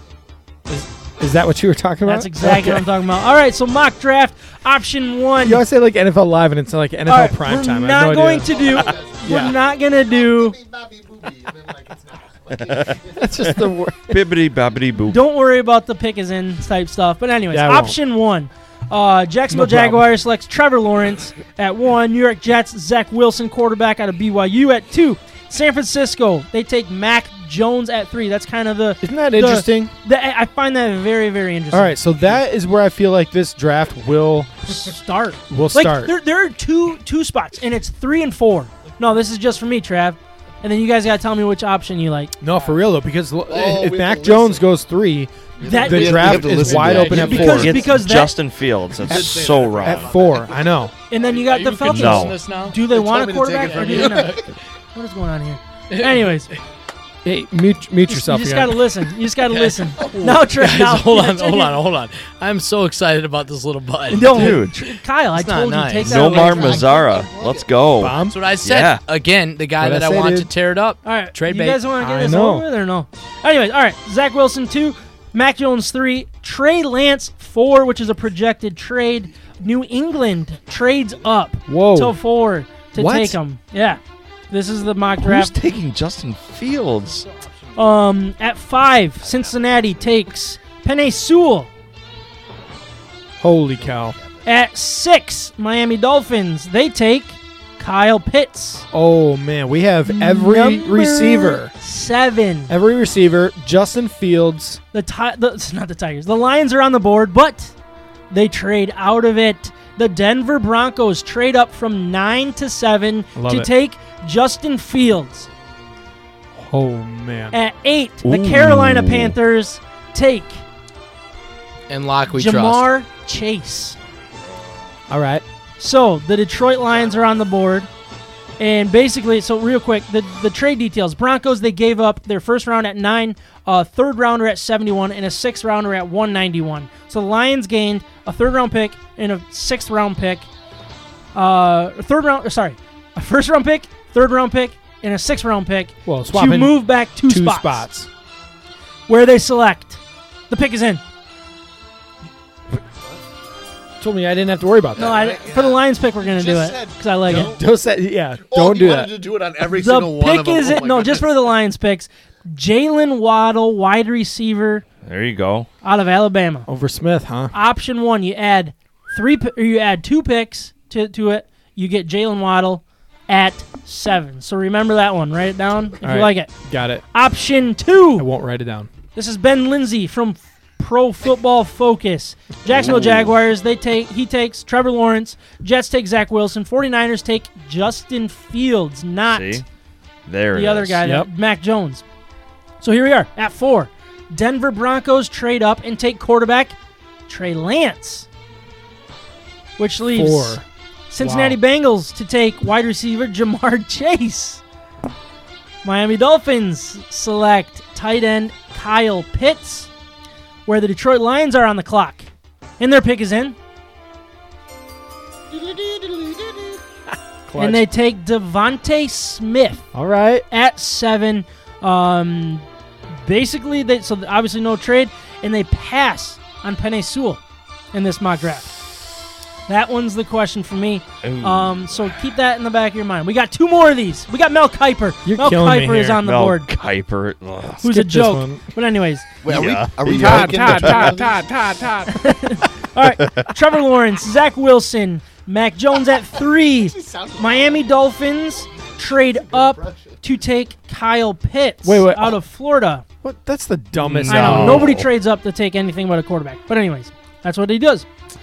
Is that what you were talking about? That's exactly what I'm Okay. talking about. All right, so mock draft option one. You always say like NFL live, and it's like NFL All right, prime we're time. I not have no going idea. to do. We're Yeah. not gonna do. That's just the word. Bibbity bobbity boo. Don't worry about the pick is in type stuff. But anyways, Yeah, I won't. option one. Uh, Jacksonville No problem. Jaguars selects Trevor Lawrence at one. New York Jets Zach Wilson, quarterback out of BYU at two. San Francisco they take Mac Jones at three. That's kind of the. Isn't that interesting? the I I find that very very interesting. All right, so that is where I feel like this draft will start. will Like start. there there are two two spots and it's three and four. No, this is just for me, Trav. And then you guys gotta tell me which option you like. No, for real though, because l if Oh, we have Mac to Jones listen. goes three, That the we have draft to is listen wide to open that. at Because- four. It's because that- Justin Fields. That's so wrong. At four, I know. And then you got the Falcons. No. This now? Do they They want told me a quarterback to take it or from do you. they not? What is going on here? Anyways, you Hey, mute, mute just, yourself. you just again. gotta listen. You just gotta listen. Now, Trav, now, Oh, Guys, hold on, Yeah, hold on, hold on. I'm so excited about this little button. No, Dude, Kyle, I It's not told you nice. take that. away. Nomar All Mazzara. Let's go. Bomb. That's what I said. Yeah. Again, the guy What'd that I I, say, want to dude? tear it up. right, Trade you bait. guys want to get I this know. over with or no? Anyways, all right. Zach Wilson two, Mac Jones three, Trey Lance four, which is a projected trade. New England trades up Whoa. to four to What? take him. Yeah, this is the mock Who's draft. taking Justin Fields? Um, at five, Cincinnati takes Penny Sewell. Holy cow. At six, Miami Dolphins. They take Kyle Pitts. Oh man, we have every Number receiver, Seven. every receiver. Justin Fields. The, ti- the it's not the Tigers. The Lions are on the board, but they trade out of it. The Denver Broncos trade up from nine to seven Love to it. take Justin Fields. Oh man. At eight, the Ooh. Carolina Panthers take And Locke, we trust. Jamar Chase. All right. So the Detroit Lions are on the board. And basically, so real quick, the, the trade details. Broncos, they gave up their first round at nine, a third rounder at 71, and a sixth rounder at 191. So the Lions gained a third round pick and a sixth round pick. Uh, a third round, sorry, a first round pick, third round pick, and a sixth round pick Well, to swapping move back two, two spots, spots. where they select. The pick is in. Told me I didn't have to worry about that. No, I, for the Lions pick, we're going to do Just it said because I like it. Don't say. Yeah. Oh, Don't you do that. wanted to do it on every single The one of pick them. is Oh it? my no, just goodness. for the Lions picks. Jalen Waddle, wide receiver There you go. out of Alabama. Over Smith, huh? Option one, you add three, p- or you add two picks to to it. You get Jalen Waddle. at 7. So remember that one. Write it down if you right. like it. Got it. Option I 2. won't write it down. This is Ben Lindsay from Pro Football Focus. Jacksonville Jaguars, they take he takes Trevor Lawrence. Jets take Zach Wilson. 49ers take Justin Fields, not See? There it the other is. guy, that- Mac Jones. So here we are at four. Denver Broncos trade up and take quarterback Trey Lance, which leaves Four. Cincinnati Bengals to take wide receiver Jamar Chase. Miami Dolphins select tight end Kyle Pitts, where the Detroit Lions are on the clock. And their pick is in. Clutch. And they take Devontae Smith All right. at seven. Um, basically, they so obviously no trade, and they pass on Penny Sewell in this mock draft. That one's the question for me. Um, so keep that in the back of your mind. We got two more of these. We got Mel Kiper. You're Mel killing me Kiper is here. on the Mel board. Kiper. Ugh. Who's skip a this joke? one. But anyways, Wait, are Yeah. we, are we Todd, ranking Todd, between all Todd, these? Todd, Todd, Todd. all right. Trevor Lawrence, Zach Wilson, Mac Jones at three. Miami Dolphins trade up to take Kyle Pitts Wait, wait. out of Florida. What? That's the dumbest. I know. No. Nobody trades up to take anything but a quarterback. But anyways, that's what he does.